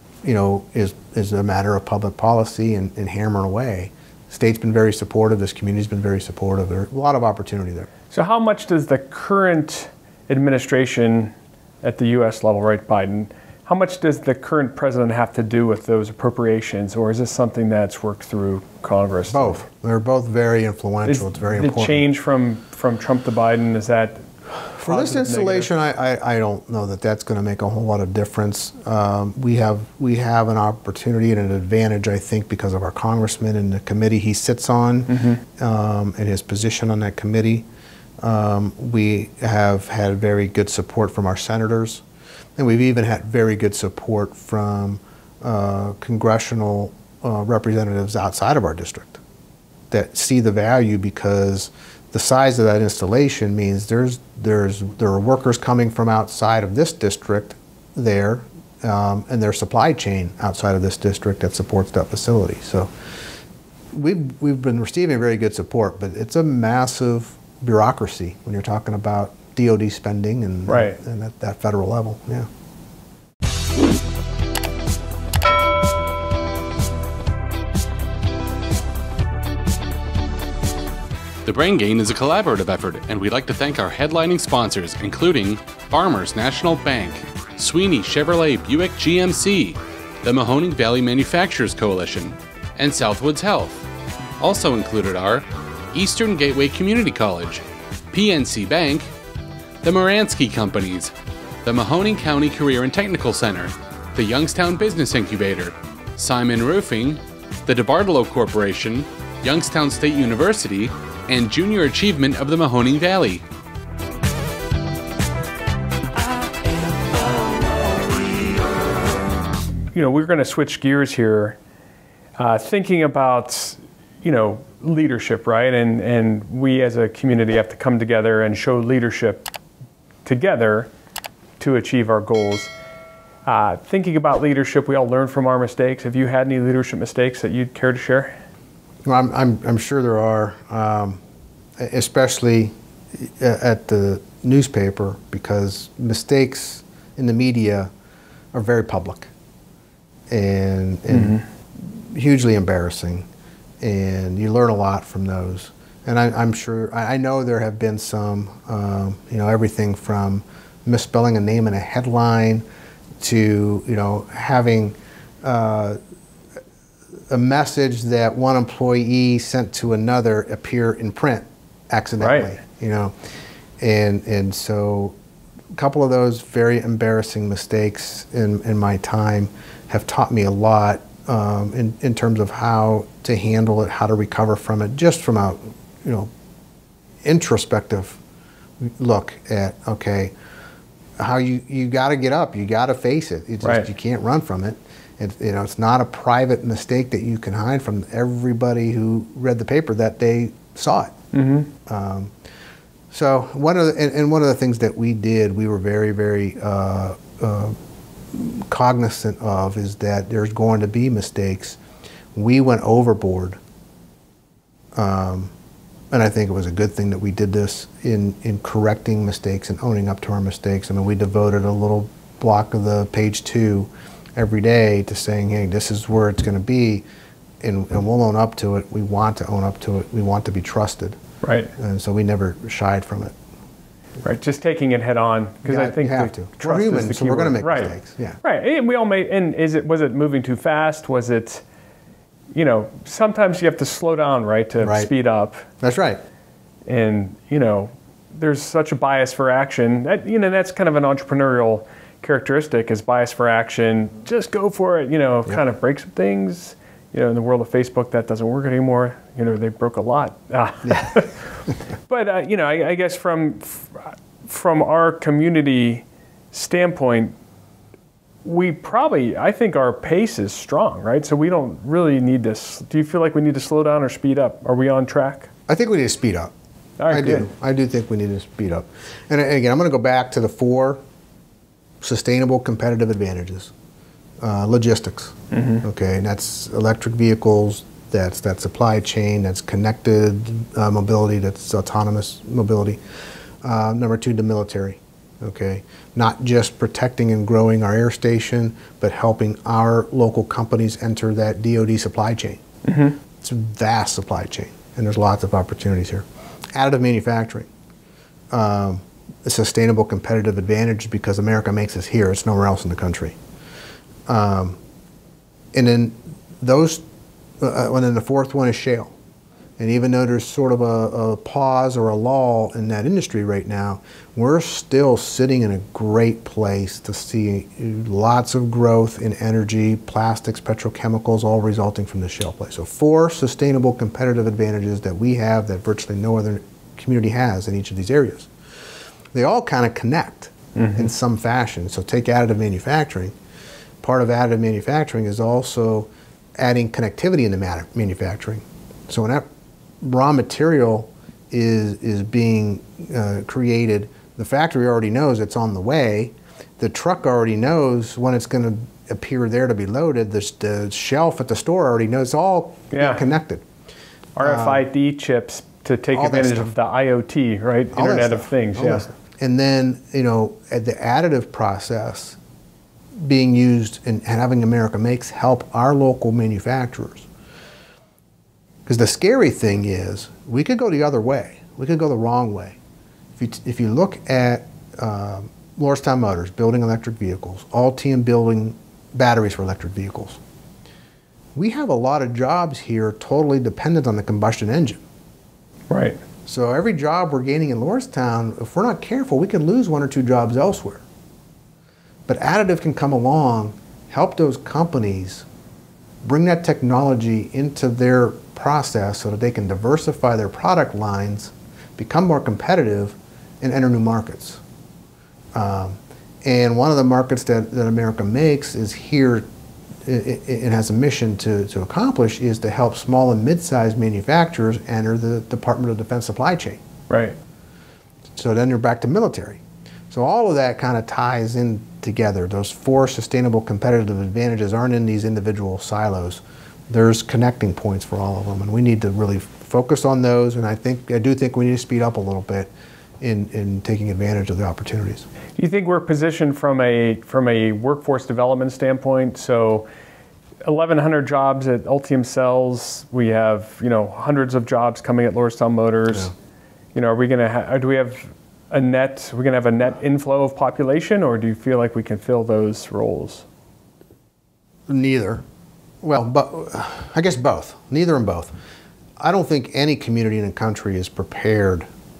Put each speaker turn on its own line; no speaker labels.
you know, is, is a matter of public policy and, and hammering away. State's been very supportive. This community's been very supportive. There's a lot of opportunity there.
So, how much does the current administration at the U.S. level, right, Biden, how much does the current president have to do with those appropriations, or is this something that's worked through Congress?
Both. They're both very
Is
influential. it's very
the
important.
change from, from Trump to Biden, is that
For this installation, I, I, I don't know that that's going to make a whole lot of difference. Um, we have we have an opportunity and an advantage, I think, because of our congressman and the committee he sits on um, and his position on that committee. Um, we have had very good support from our senators, and we've even had very good support from uh, congressional uh, representatives outside of our district that see the value because the size of that installation means there's there's there are workers coming from outside of this district there um, and their supply chain outside of this district that supports that facility. So we've we've been receiving very good support but it's a massive bureaucracy when you're talking about DoD spending and uh,
Right.
and at that federal level yeah
The Brain Gain is a collaborative effort, and we'd like to thank our headlining sponsors, including Farmers National Bank, Sweeney Chevrolet Buick GMC, the Mahoning Valley Manufacturers Coalition, and Southwoods Health. Also included are Eastern Gateway Community College, PNC Bank, the Moransky Companies, the Mahoning County Career and Technical Center, the Youngstown Business Incubator, Simon Roofing, the DeBartolo Corporation, Youngstown State University, and Junior Achievement of the Mahoning Valley.
you know, we're going to switch gears here, uh, thinking about, you know, leadership, right? And and we as a community have to come together and show leadership together to achieve our goals. Uh, thinking about leadership, we all learn from our mistakes. Have you had any leadership mistakes that you'd care to share?
Well, I'm, I'm, I'm sure there are, um, especially at the newspaper, because mistakes in the media are very public and, and hugely embarrassing. And you learn a lot from those. And I, I'm sure, I, I know there have been some, um, you know, everything from misspelling a name in a headline to, you know, having uh, a message that one employee sent to another appear in print accidentally.
Right.
You know, and and so a couple of those very embarrassing mistakes in in my time have taught me a lot um, in in terms of how to handle it, how to recover from it, just from a you know introspective look at okay, how you you got to get up, you got to face it. It's just,
Right.
You can't run from it. It, you know, it's not a private mistake that you can hide from. Everybody who read the paper that day saw it. Um, so one of the, and, and one of the things that we did, we were very very uh, uh, cognizant of is that there's going to be mistakes. We went overboard, um, and I think it was a good thing that we did this in in correcting mistakes and owning up to our mistakes. I mean, we devoted a little block of the page two every day to saying, "Hey, this is where it's going to be." And, and we'll own up to it. We want to own up to it. We want to be trusted,
Right.
and so we never shied from it.
Right. Just taking it head on because
Yeah,
I think
you have to. We're
trust is
human, so we're gonna make
right.
mistakes, yeah.
Right. And we all made. And is it was it moving too fast? Was it? You know, sometimes you have to slow down, right, to
Right.
speed up.
That's right.
and you know there's such a bias for action. That you know that's kind of an entrepreneurial characteristic is bias for action. Just go for it you know kind of break some things. You know in the world of facebook that doesn't work anymore. You know they broke a lot. But uh, you know I, I guess from from our community standpoint we probably i think our pace is strong right so we don't really need to do you feel like we need to slow down or speed up are we on track
I think we need to speed up.
Right,
I
good.
do. I do think we need to speed up. And again, I'm going to go back to the four sustainable competitive advantages. Uh, logistics.
Mm-hmm.
Okay, and that's electric vehicles. That's that supply chain. That's connected uh, mobility. That's autonomous mobility. Uh, number two, the military. Okay, not just protecting and growing our air station, but helping our local companies enter that DoD supply chain. It's a vast supply chain, and there's lots of opportunities here. Additive manufacturing, um, a sustainable competitive advantage because America makes this here. It's nowhere else in the country. Um, and then those, uh, and then the fourth one is shale. And even though there's sort of a, a pause or a lull in that industry right now, we're still sitting in a great place to see lots of growth in energy, plastics, petrochemicals, all resulting from the shale play. So four sustainable competitive advantages that we have that virtually no other community has in each of these areas. They all kind of connect mm-hmm. in some fashion. So take additive manufacturing. Part of additive manufacturing is also adding connectivity into manu- manufacturing. So when that raw material is is being uh, created, the factory already knows it's on the way. The truck already knows when it's going to appear there to be loaded. The, the shelf at the store already knows. It's all
Yeah.
connected.
RFID chips to take advantage of the IoT, right?
All
Internet of. Things,
All
yeah.
And then, you know, at the additive process being used and having America Makes help our local manufacturers. Because the scary thing is, we could go the other way. We could go the wrong way. If you, if you look at um, Lordstown Motors building electric vehicles, Ultium building batteries for electric vehicles, we have a lot of jobs here totally dependent on the combustion engine.
Right.
So every job we're gaining in Lordstown, if we're not careful, we could lose one or two jobs elsewhere. But additive can come along, help those companies bring that technology into their process so that they can diversify their product lines, become more competitive, and enter new markets. Um, and one of the markets that, that America makes is here it has a mission to, to accomplish is to help small and mid-sized manufacturers enter the Department of Defense supply chain.
Right.
So then you're back to military. So all of that kind of ties in together. Those four sustainable competitive advantages aren't in these individual silos. There's connecting points for all of them, and we need to really focus on those. And I think I do think we need to speed up a little bit in, in taking advantage of the opportunities.
Do you think we're positioned from a from a workforce development standpoint? So, 1,100 jobs at Ultium Cells. We have you know hundreds of jobs coming at Lordstown Motors.
Yeah.
You know, are we going to do we have a net? We're going to have a net inflow of population, or do you feel like we can fill those roles?
Neither. Well, but I guess both. Neither and both. I don't think any community in the country is prepared